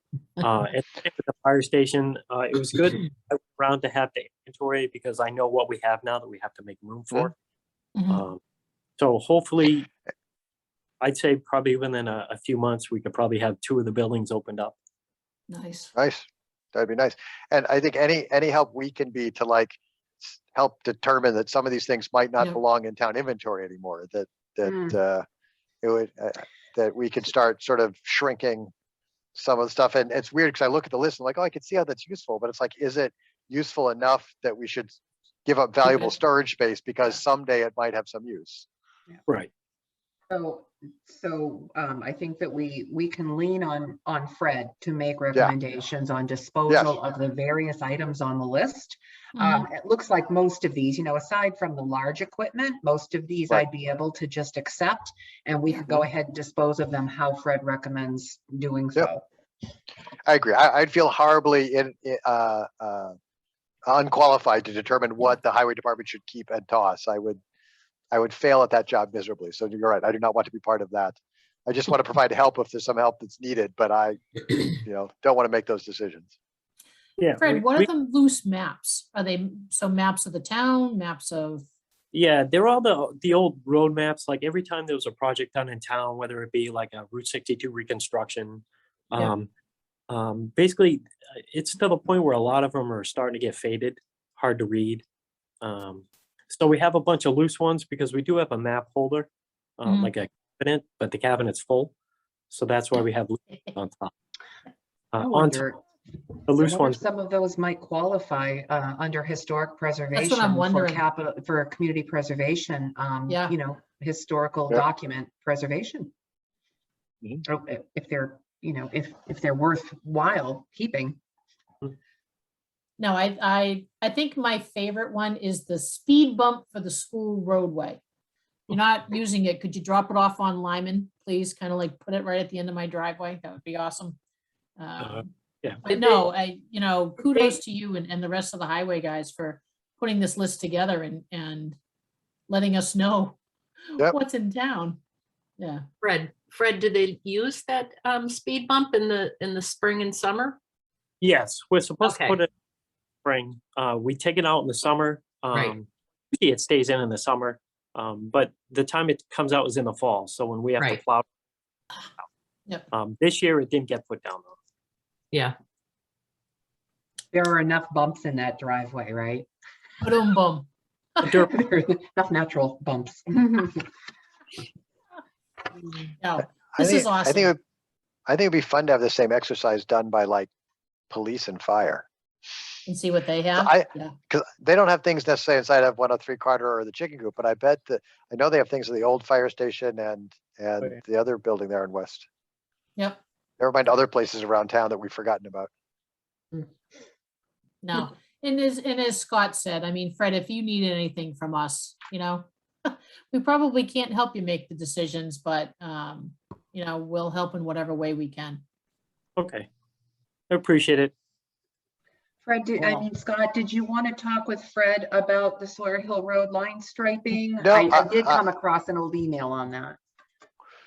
Uh, and at the fire station, uh, it was good I went around to have the inventory because I know what we have now that we have to make room for. Mhm. Um, so hopefully, I'd say probably within a, a few months, we could probably have two of the buildings opened up. uh, Nice. Nice. That'd be nice. And I think any, any help we can be to like s- help determine that some of these things might not Yeah. belong in town inventory anymore, that, Mm. that, uh, it would, uh, that we could start sort of shrinking some of the stuff. And it's weird because I look at the list and like, oh, I can see how that's useful, but it's like, is it useful enough that we should give up valuable it. storage space because someday it might have some use? Right. So, so um, I think that we, we can lean on, on Fred to make recommendations on disposal of the various items on the list. Um, Mhm. It looks like most of these, you know, aside from the large equipment, most of these Right. Mm-hmm. I'd be able to just accept. And we Yeah. could go ahead and dispose of them how Fred recommends doing Yep. so. I agree. I, I'd feel horribly in, i- uh, uh, unqualified to determine what the highway department should keep and toss. I would, I would fail at that job miserably. So you're right. I do not want to be part of that. I just want to provide help if there's some help that's needed, but I, you know, don't want to make those decisions. Yeah. we- Fred, what we- are the loose maps? Are they, m- so maps of the town, maps of, Yeah, they're all the the old road maps. Like every time there was a project done in town, whether it be like a Route 62 reconstruction, Yeah. um, um, basically, uh, it's to the point where a lot of them are starting to get faded, hard to read. Um, so we have a bunch of loose ones because we do have a map holder, uh, Mm-hmm. Mhm. like a cabinet, but the cabinet's full, so that's why we have loose on top. Uh, I on top, wonder, the I loose wonder if ones, some of those might qualify uh, under historic preservation. For wondering. capital, for community preservation, um, Yeah. you know, historical Yeah. document preservation. Mhm. Or i- If they're, you know, if, if they're worthwhile keeping. no, I, I, I think my favorite one is the speed bump for the school roadway. You're not using it. Could you drop it off on Lyman, please? Kind of like put it right at the end of my driveway. That would be awesome. Um, Uh, yeah. But Did no, I, you know, kudos to you and, and the rest of the highway guys for putting this list together and, and letting us know Yep. what's in town. Yeah. Fred, Fred, do they use that um speed bump in the, in the spring and summer? Yes, we're supposed to Okay. put it spring. Uh, we take it out in the summer. Right. Um, usually it stays in in the summer. Um, but the time it comes out is in the fall. So when we have to Right. plow. Yep. Um, this year it didn't get put down though. Yeah. There are enough bumps in that driveway, right? Boom, boom. Dur- There are Enough natural bumps. No, I This think- is I think, it would- I think it'd be fun to have the same exercise done by like police and fire. and see what they have. I- Yeah. because they don't have things necessarily inside of 103 Carter or the chicken coop, but I bet that, I know they have things at the old fire station and, and Right. the other building there in West. Yep. Never mind other places around town that we've forgotten about. No, and as, and as Scott said, I mean, Fred, if you need anything from us, you know, we probably can't help you make the decisions, but, um, you know, we'll help in whatever way we can. Okay. I appreciate it. Fred, did- I Wow. mean, Scott, did you want to talk with Fred about the Sawyer Hill Road line striping? No, I- I I- did I- come across an old email on that.